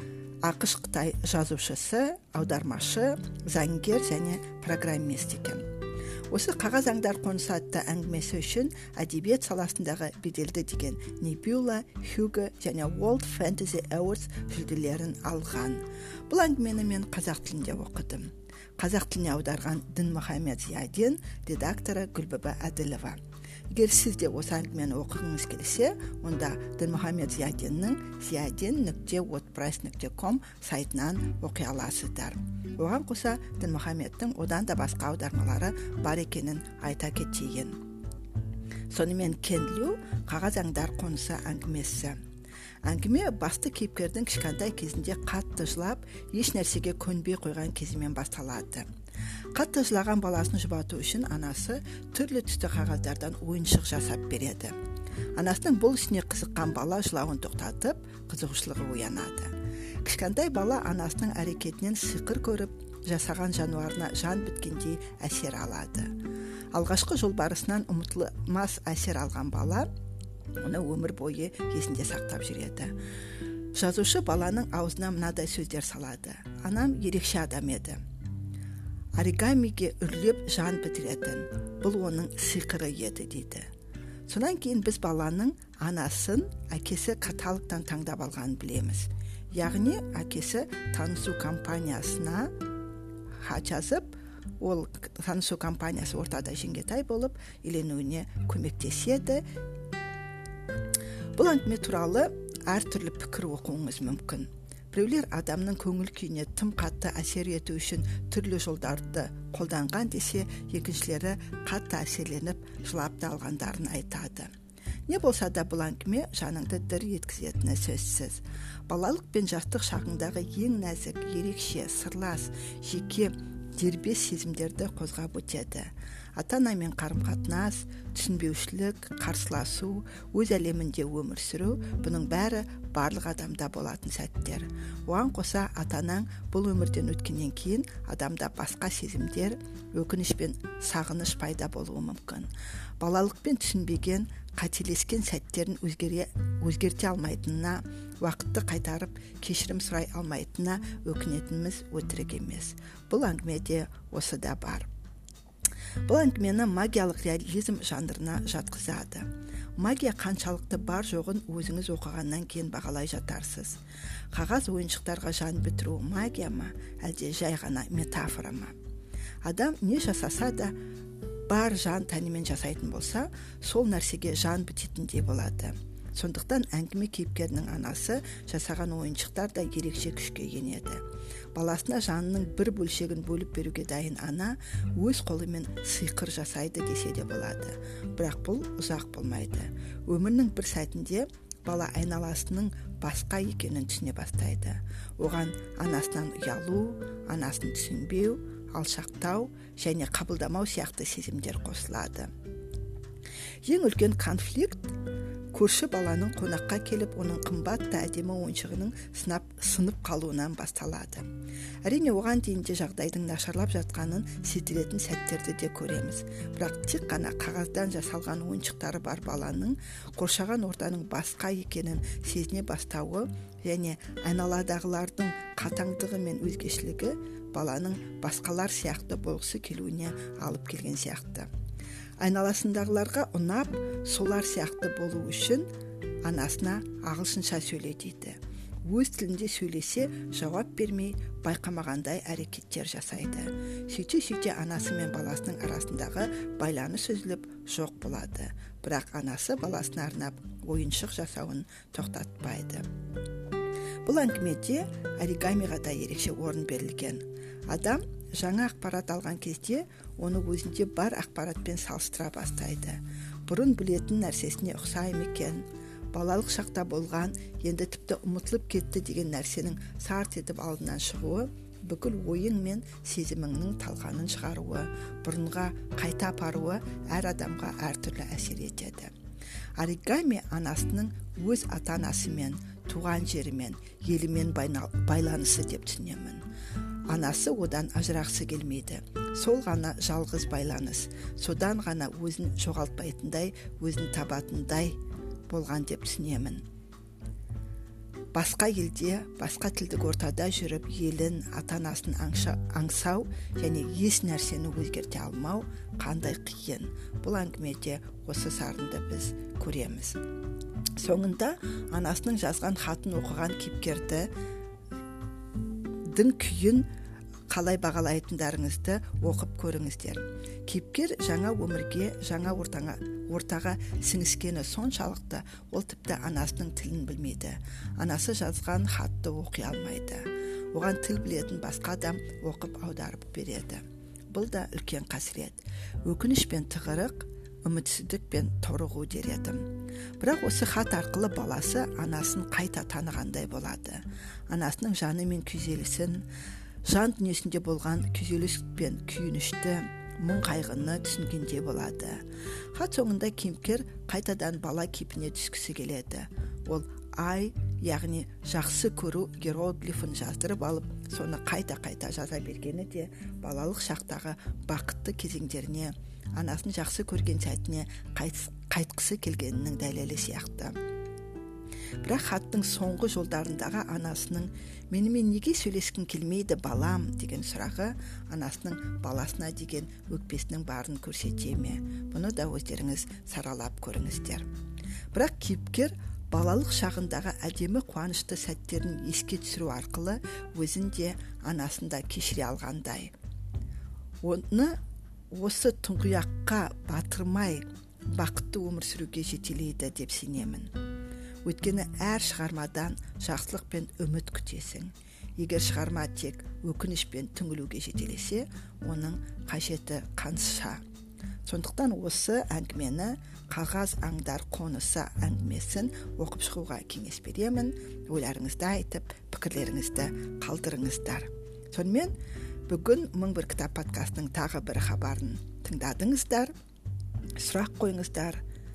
ақш қытай жазушысы аудармашы заңгер және программист екен. Осы қағаз аңдар қонысы атты әңгімесі үшін әдебиет саласындағы беделді деген небюла хьюго және World Fantasy Awards жүлделерін алған. Бұл әңгімені мен қазақ тілінде оқыдым. Қазақ тіліне аударған дінмұхамед зиядин редакторы гүлбіба әділова. Егер сіз де осы әңгімені оқығыңыз келсе онда дінмұхамед зиядиннің зиядин нүкте wordpress нүкте ком сайтынан оқи аласыздар. Оған қоса дінмұхамедтің одан да басқа аудармалары бар екенін айта кетейін. Сонымен кенлю қағаз аңдар қонысы әңгімесі. Әңгіме басты кейіпкердің кішкентай кезінде қатты жылап еш нәрсеге көнбей қойған кезімен басталады. Қатты жылаған баласын жұбату үшін анасы түрлі түсті қағаздардан ойыншық жасап береді. Анасының бұл ісіне қызыққан бала жылауын тоқтатып қызығушылығы оянады. Кішкентай бала анасының әрекетінен сиқыр көріп жасаған жануарына жан біткендей әсер алады. Алғашқы жолбарысынан ұмытылмас әсер алған бала оны өмір бойы есінде сақтап жүреді. Жазушы баланың аузына мынадай сөздер салады. Анам ерекше адам еді. Оригамиге үрлеп жан бітіретін. Бұл оның сиқыры еді дейді. Содан кейін біз баланың анасын әкесі каталогтан таңдап алғанын білеміз. Яғни әкесі танысу компаниясына хат жазып ол танысу компаниясы ортада жеңгетай болып үйленуіне көмектеседі. Бұл әңгіме туралы әртүрлі пікір оқуыңыз мүмкін. Біреулер адамның көңіл күйіне тым қатты әсер ету үшін түрлі жолдарды қолданған десе екіншілері қатты әсерленіп жылап та алғандарын айтады. Не болса да бұл әңгіме жаныңды дір еткізетіні сөзсіз. Балалық пен жастық шағыңдағы ең нәзік ерекше сырлас жеке дербес сезімдерді қозғап өтеді. Ата анамен қарым қатынас түсінбеушілік қарсыласу өз әлемінде өмір сүру бұның бәрі барлық адамда болатын сәттер. Оған қоса ата анаң бұл өмірден өткеннен кейін адамда басқа сезімдер өкініш пен сағыныш пайда болуы мүмкін. Балалықпен түсінбеген қателескен сәттерін өзгере, өзгерте алмайтынына уақытты қайтарып кешірім сұрай алмайтынына өкінетініміз өтірік емес. Бұл әңгімеде осы да бар. Бұл әңгімені магиялық реализм жанрына жатқызады. Магия қаншалықты бар жоғын өзіңіз оқығаннан кейін бағалай жатарсыз. Қағаз ойыншықтарға жан бітіру магия ма әлде жай ғана метафора ма? Адам не жасаса да бар жан тәнімен жасайтын болса сол нәрсеге жан бітетіндей болады. Сондықтан әңгіме кейіпкерінің анасы жасаған ойыншықтар да ерекше күшке енеді. Баласына жанының бір бөлшегін бөліп беруге дайын ана өз қолымен сиқыр жасайды десе де болады. Бірақ бұл ұзақ болмайды. Өмірінің бір сәтінде бала айналасының басқа екенін түсіне бастайды. Оған анасынан ұялу анасын түсінбеу алшақтау және қабылдамау сияқты сезімдер қосылады. Ең үлкен конфликт көрші баланың қонаққа келіп оның қымбат та әдемі ойыншығының сынап сынып қалуынан басталады. Әрине оған дейін де жағдайдың нашарлап жатқанын сездіретін сәттерді де көреміз. Бірақ тек қана қағаздан жасалған ойыншықтары бар баланың қоршаған ортаның басқа екенін сезіне бастауы және айналадағылардың қатаңдығы мен өзгешілігі баланың басқалар сияқты болғысы келуіне алып келген сияқты. Айналасындағыларға ұнап солар сияқты болу үшін анасына ағылшынша сөйле дейді өз тілінде сөйлесе жауап бермей байқамағандай әрекеттер жасайды. Сөйте сөйте анасы мен баласының арасындағы байланыс үзіліп жоқ болады. Бірақ анасы баласына арнап ойыншық жасауын тоқтатпайды. Бұл әңгімеде оригамиға да ерекше орын берілген. Адам жаңа ақпарат алған кезде оны өзінде бар ақпаратпен салыстыра бастайды. Бұрын білетін нәрсесіне ұқсай ма екен? Балалық шақта болған енді тіпті ұмытылып кетті деген нәрсенің сарт етіп алдынан шығуы бүкіл ойың мен сезіміңнің талқанын шығаруы бұрынға қайта апаруы әр адамға әртүрлі әсер етеді. Оригами анасының өз ата анасымен туған жерімен елімен байланысы деп түсінемін. Анасы одан ажырағысы келмейді. Сол ғана жалғыз байланыс. Содан ғана өзін жоғалтпайтындай өзін табатындай болған деп түсінемін. Басқа елде басқа тілдік ортада жүріп елін ата анасын аңсау және еш нәрсені өзгерте алмау қандай қиын. Бұл әңгімеде осы сарынды біз көреміз. Соңында анасының жазған хатын оқыған кейіпкерді дің күйін қалай бағалайтындарыңызды оқып көріңіздер. Кейіпкер жаңа өмірге жаңа ортаңа, ортаға сіңіскені соншалықты ол тіпті анасының тілін білмейді. Анасы жазған хатты оқи алмайды. Оған тіл білетін басқа адам оқып аударып береді. Бұл да үлкен қасірет. Өкініш пен тығырық үмітсіздік пен торығу дер едім бірақ осы хат арқылы баласы анасын қайта танығандай болады. Анасының жаны мен күйзелісін жан дүниесінде болған күйзеліс пен күйінішті мұң қайғыны түсінгенде болады. Хат соңында кейіпкер қайтадан бала кейпіне түскісі келеді. Ол ай яғни жақсы көру героглифін жаздырып алып соны қайта қайта жаза бергені де балалық шақтағы бақытты кезеңдеріне анасын жақсы көрген сәтіне қайтқысы келгенінің дәлелі сияқты. Бірақ хаттың соңғы жолдарындағы анасының менімен неге сөйлескің келмейді балам? деген сұрағы анасының баласына деген өкпесінің барын көрсете ме? Бұны да өздеріңіз саралап көріңіздер. Бірақ кейіпкер балалық шағындағы әдемі қуанышты сәттерін еске түсіру арқылы өзін де анасын да кешіре алғандай. Оны осы тұңғиаққа батырмай бақытты өмір сүруге жетелейді деп сенемін. Өйткені әр шығармадан жақсылық пен үміт күтесің. Егер шығарма тек өкініш пен түңілуге жетелесе оның қажеті қанша? Сондықтан осы әңгімені қағаз аңдар қонысы әңгімесін оқып шығуға кеңес беремін. Ойларыңызды айтып пікірлеріңізді қалдырыңыздар. Сонымен бүгін мың бір кітап подкастының тағы бір хабарын тыңдадыңыздар. Сұрақ қойыңыздар